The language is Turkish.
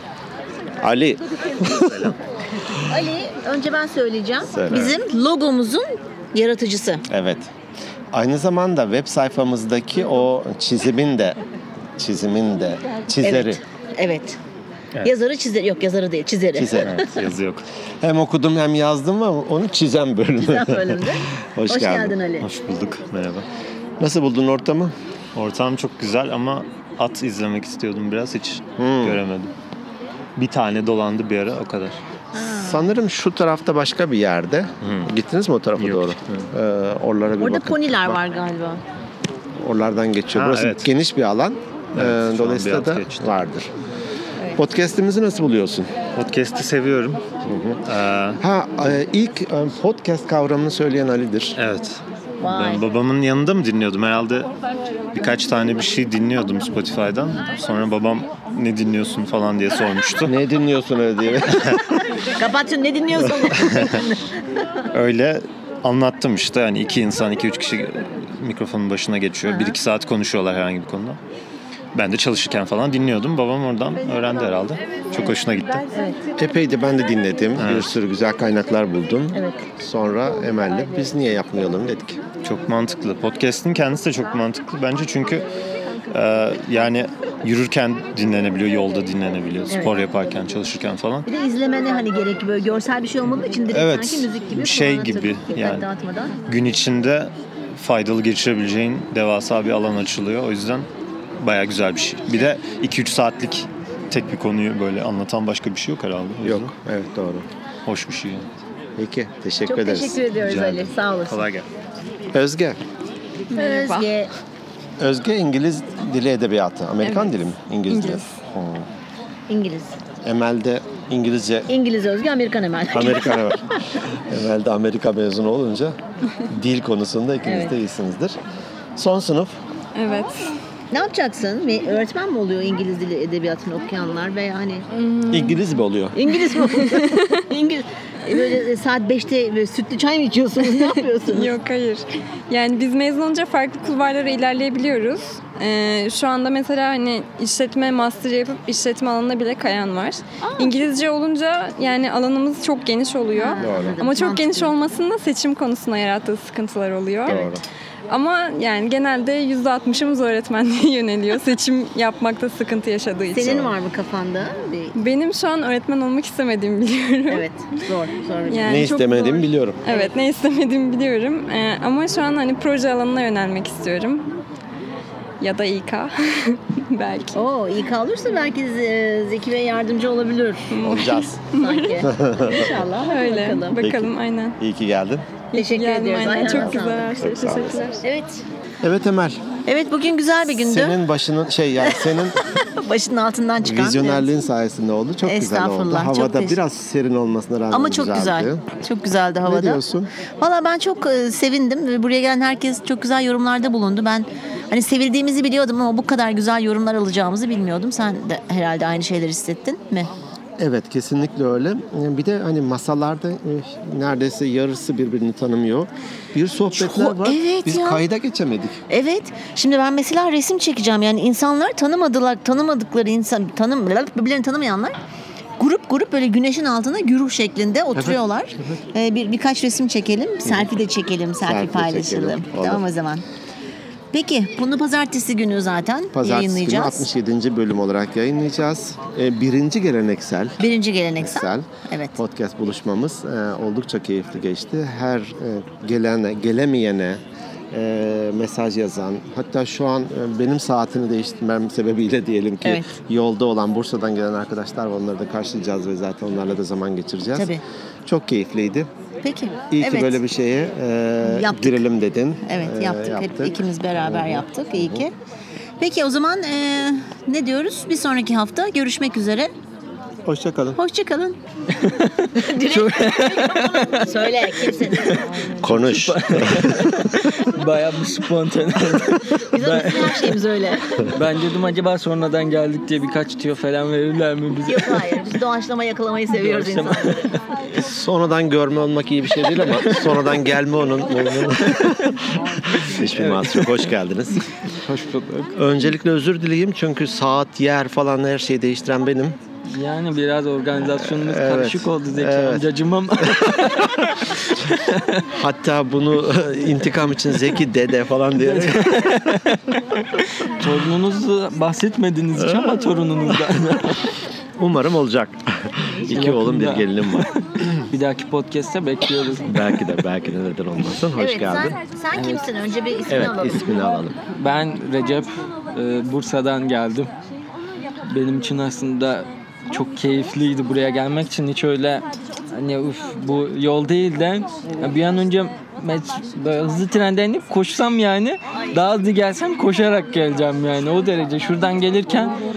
Ali. Ali önce ben söyleyeceğim. Söyle. Bizim logomuzun yaratıcısı. Evet. Aynı zamanda web sayfamızdaki o çizimin de çizimin de çizeri. Evet. evet. Evet. Yazarı çizer yok yazarı değil çizeri. Çizeri. yazı yok. Hem okudum hem yazdım ama onu çizen bölümü. Çizen bölümde. Hoş, Hoş geldin. geldin Ali. Hoş bulduk. Merhaba. Nasıl buldun ortamı? Ortam çok güzel ama at izlemek istiyordum biraz hiç Hmm. göremedim. Bir tane dolandı bir ara o kadar. Sanırım şu tarafta başka bir yerde. Hmm. Gittiniz mi o tarafa doğru? Ee, oralara bir Orada bakın. poniler Bak, var galiba. Oralardan geçiyor. Ha, Burası evet. geniş bir alan. Evet, Ee, şu an dolayısıyla biraz da geçti. vardır. Podcast'imizi nasıl buluyorsun? Podcast'i seviyorum. Ee, Ha e, ilk e, podcast kavramını söyleyen Ali'dir. Evet. Vay. Ben babamın yanında mı dinliyordum? Herhalde birkaç tane bir şey dinliyordum Spotify'dan. Sonra babam ne dinliyorsun falan diye sormuştu. ne dinliyorsun öyle diye. Kapat şunu ne dinliyorsun? Öyle anlattım işte yani iki insan iki üç kişi mikrofonun başına geçiyor. Bir iki saat konuşuyorlar herhangi bir konuda. Ben de çalışırken falan dinliyordum. Babam oradan öğrendi herhalde. Çok hoşuna gitti. Epey de ben de dinledim. Bir sürü güzel kaynaklar buldum. Sonra Emel'le biz niye yapmayalım dedik. Çok mantıklı. Podcast'in kendisi de çok mantıklı bence çünkü e, yani yürürken dinlenebiliyor, yolda dinlenebiliyor, Evet. spor yaparken, çalışırken falan. Bir de izlemene hani gerek böyle görsel bir şey olmadığı için direkt Evet, sanki müzik gibi şey kulağına gibi takıp yani. dağıtmadan. Gün içinde faydalı geçirebileceğin devasa bir alan açılıyor. O yüzden baya güzel bir şey. Bir de 2-3 saatlik tek bir konuyu böyle anlatan başka bir şey yok herhalde. Yok, evet doğru. Hoş bir şey. Peki, teşekkür Çok ederiz. teşekkür ediyoruz Ali. Sağ olasın. gelsin. Özge. Özge. Özge İngiliz dili edebiyatı. Amerikan Evet. dili mi? İngiliz, İngiliz. dili. Hmm. İngiliz. Emel'de İngilizce, İngiliz özgü Amerikan Emel. Amerikan Emel. Emel de Amerika mezunu olunca dil konusunda ikiniz Evet. de iyisinizdir. Son sınıf Evet. Ne yapacaksın? Bir Öğretmen mi oluyor İngiliz dili edebiyatını okuyanlar veya hani İngiliz mi oluyor? İngiliz mi oluyor? İngiliz E, böyle saat 5'te böyle sütlü çay mı içiyorsunuz? Ne yapıyorsunuz? Yok hayır. Yani biz mezun olunca farklı kulvarlara ilerleyebiliyoruz. Ee, şu anda mesela hani işletme master yapıp işletme alanına bile kayan var. İngilizce olunca yani alanımız çok geniş oluyor. Doğru. Ama çok geniş olmasının da seçim konusuna yarattığı sıkıntılar oluyor. Doğru. Ama yani genelde %60'ımız öğretmenliğe yöneliyor. Seçim yapmakta sıkıntı yaşadığı için. Senin var mı kafanda? Bir- Benim şu an öğretmen olmak istemediğimi biliyorum. Evet, zor. zor. Yani ne çok istemediğimi biliyorum. Evet ne istemediğimi biliyorum Ee, ama şu an hani proje alanına yönelmek istiyorum. Ya da İK belki. Oo İK olursa belki Z- Zeki Bey yardımcı olabilir. Olacağız. Sanki. İnşallah. Hadi Öyle. Bakalım. Bakalım, Peki. aynen. İyi ki geldin. Teşekkür Yani ediyoruz. aynen, Ayağına çok güzel her şey. Çok sağ olasın. Teşekkürler. Evet. Evet Emel. Evet bugün güzel bir gündü. Senin başının şey yani senin Başının altından çıkan. vizyonerliğin sayesinde oldu. Çok güzel oldu. Estağfurullah, çok Havada teşekkür- biraz serin olmasına rağmen Ama çok güzel. güzeldi. Çok güzeldi havada. diyorsun? Valla ben çok e, sevindim. ve Buraya gelen herkes çok güzel yorumlarda bulundu. Ben hani sevildiğimizi biliyordum ama bu kadar güzel yorumlar alacağımızı bilmiyordum. Sen de herhalde aynı şeyleri hissettin mi? Evet kesinlikle öyle. Bir de hani masalarda e, neredeyse yarısı birbirini tanımıyor. Bir sohbetler Çok- var. evet Biz ya. kayda geçemedik. Evet. Şimdi ben mesela resim çekeceğim. Yani insanlar tanımadılar, tanımadıkları insan, tanım, birbirlerini tanımayanlar grup grup böyle güneşin altına güruh şeklinde oturuyorlar. Ee, bir birkaç resim çekelim, selfie de çekelim, selfie, Selfie paylaşalım. çekelim, olur. Tamam o zaman. Peki bunu pazartesi günü zaten Pazartesi günü yayınlayacağız. 67. bölüm olarak yayınlayacağız. E, Birinci geleneksel. Birinci geleneksel. Geleneksel Evet. podcast buluşmamız e, oldukça keyifli geçti. Her e, gelene, gelemeyene e, mesaj yazan, hatta şu an e, benim saatini değiştirmem sebebiyle diyelim ki Evet. yolda olan Bursa'dan gelen arkadaşlar var. Onları da karşılayacağız ve zaten onlarla da zaman geçireceğiz. Tabii. Çok keyifliydi. Peki. İyi evet. ki böyle bir şeye e, Yaptık. girelim dedin. Evet E, yaptık. Hep ikimiz beraber Hı hı. yaptık. İyi ki. Peki o zaman e, ne diyoruz? Bir sonraki hafta görüşmek üzere. Hoşçakalın. Hoşçakalın. Söyle kimsin? Konuş. Bayağı bir spontane. ben, Her şeyimiz öyle. ben dedim acaba sonradan geldik diye birkaç tüyo falan verirler mi bize? Yok hayır. Biz doğaçlama yakalamayı seviyoruz Doğaçlama. insanları. Sonradan görme olmak iyi bir şey değil ama sonradan gelme onun. Hiçbir mahsuru yok. Hoş geldiniz. Hoş bulduk. Öncelikle özür dileyeyim çünkü saat, yer falan her şeyi değiştiren benim. Yani biraz organizasyonumuz Evet. karışık oldu Zeki Evet. amcacım ama Hatta bunu intikam için Zeki dede falan diye. torununuzu bahsetmediniz hiç ama torununuzdan. Umarım olacak. İki oğlum bir Yakında. gelinim var. bir dahaki podcast'te bekliyoruz. Belki de belki de neden olmasın. Hoş evet, geldin. Sen, sen kimsin? Önce bir ismini Evet, alalım. ismini alalım. Ben Recep, e, Bursa'dan geldim. Benim için aslında çok keyifliydi buraya gelmek için. Hiç öyle hani uf, bu yol değil de ya bir an önce met- böyle hızlı trenden inip koşsam yani daha hızlı gelsem koşarak geleceğim yani o derece. Şuradan gelirken